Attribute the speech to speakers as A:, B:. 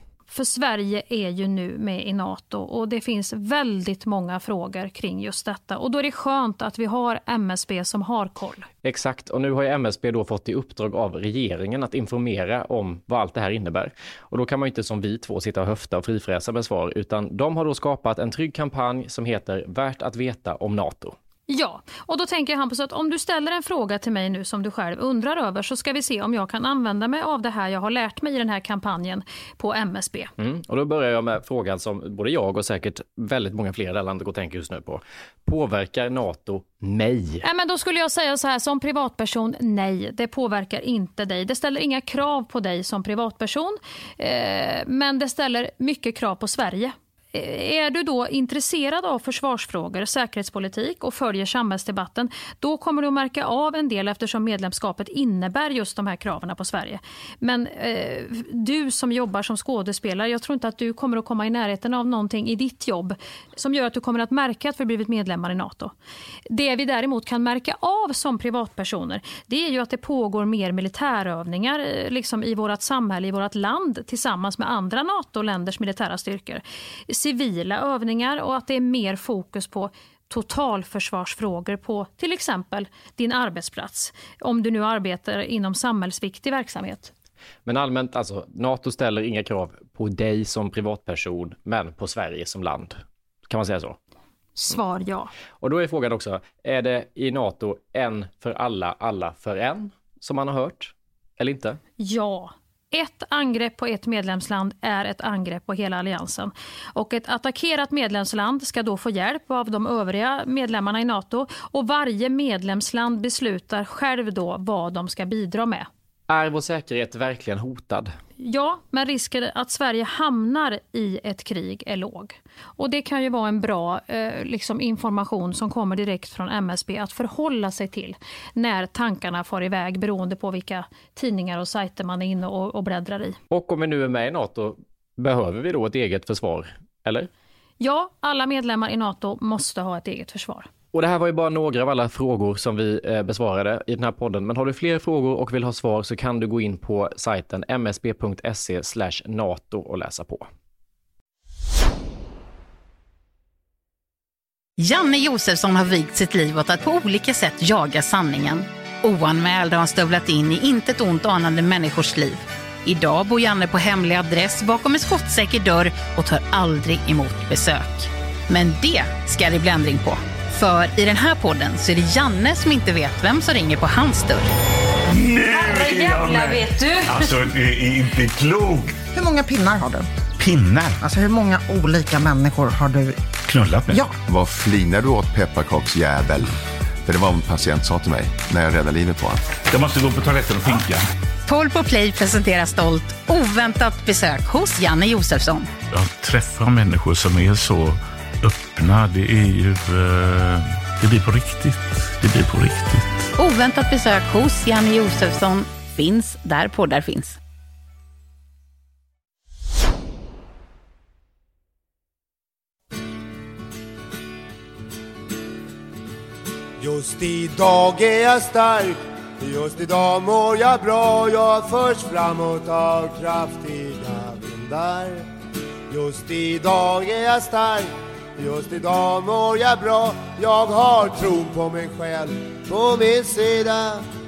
A: För Sverige är ju nu med i Nato och det finns väldigt många frågor kring just detta. Och då är det skönt att vi har MSB som har koll.
B: Exakt, och nu har ju MSB då fått i uppdrag av regeringen att informera om vad allt det här innebär. Och då kan man ju inte som vi två sitta och höfta och frifräsa med svar, utan de har då skapat en trygg kampanj som heter Värt att veta om Nato.
A: Ja, och då tänker Hampus att om du ställer en fråga till mig nu som du själv undrar över så ska vi se om jag kan använda mig av det här jag har lärt mig i den här kampanjen på MSB.
B: Mm, och då börjar jag med frågan som både jag och säkert väldigt många fler i det här landet går och tänker just nu på. Påverkar NATO mig?
A: Nej, men då skulle jag säga så här som privatperson, nej, det påverkar inte dig. Det ställer inga krav på dig som privatperson, eh, men det ställer mycket krav på Sverige. Eh, Är du då intresserad av försvarsfrågor, säkerhetspolitik och följer samhällsdebatten, då kommer du att märka av en del eftersom medlemskapet innebär just de här kraven på Sverige. Men eh, du som jobbar som skådespelare, jag tror inte att du kommer att komma i närheten av någonting i ditt jobb som gör att du kommer att märka att vi blivit medlemmar i Nato. Det vi däremot kan märka av som privatpersoner, det är ju att det pågår mer militärövningar liksom i vårt samhälle, i vårt land tillsammans med andra NATO-länders militära styrkor civila övningar och att det är mer fokus på totalförsvarsfrågor på till exempel din arbetsplats. Om du nu arbetar inom samhällsviktig verksamhet.
B: Men allmänt alltså, NATO ställer inga krav på dig som privatperson, men på Sverige som land. Kan man säga så?
A: Svar ja.
B: Och då är frågan också, är det i NATO en för alla, alla för en, som man har hört? Eller inte?
A: Ja, ett angrepp på ett medlemsland är ett angrepp på hela alliansen. Och ett attackerat medlemsland ska då få hjälp av de övriga medlemmarna i Nato och varje medlemsland beslutar själv då vad de ska bidra med.
B: Är vår säkerhet verkligen hotad?
A: Ja, men risken att Sverige hamnar i ett krig är låg. Och Det kan ju vara en bra eh, liksom information som kommer direkt från MSB att förhålla sig till när tankarna far iväg beroende på vilka tidningar och sajter man är inne och, och bläddrar i.
B: Och om vi nu är med i NATO, behöver vi då ett eget försvar? Eller?
A: Ja, alla medlemmar i Nato måste ha ett eget försvar.
B: Och det här var ju bara några av alla frågor som vi eh, besvarade i den här podden. Men har du fler frågor och vill ha svar så kan du gå in på sajten msb.se nato och läsa på.
C: Janne Josefsson har vigt sitt liv åt att på olika sätt jaga sanningen. Oanmäld har han stövlat in i intet ont anande människors liv. Idag bor Janne på hemlig adress bakom en skottsäker dörr och tar aldrig emot besök. Men det ska det bli ändring på. För i den här podden så är det Janne som inte vet vem som ringer på hans dörr.
D: Nej!
E: Jävlar
D: Janne.
E: vet du!
D: Alltså, det är inte klokt!
F: Hur många pinnar har du?
D: Pinnar?
F: Alltså hur många olika människor har du?
D: Knullat med?
F: Ja,
G: Vad flinar du åt pepparkaksjävel? För det var vad en patient sa till mig när jag räddade livet på honom.
D: Jag måste gå på toaletten och finka.
C: Paul på Play presenterar stolt oväntat besök hos Janne Josefsson.
D: Att träffa människor som är så öppna, det är ju... eh, Det blir på riktigt. Det blir på riktigt.
C: Oväntat besök hos Janne Josefsson finns där poddar finns.
H: Just idag är jag stark Just idag mår jag bra Jag förs framåt av kraftiga vindar Just idag är jag stark Just idag mår jag bra Jag har tron på mig själv På min sida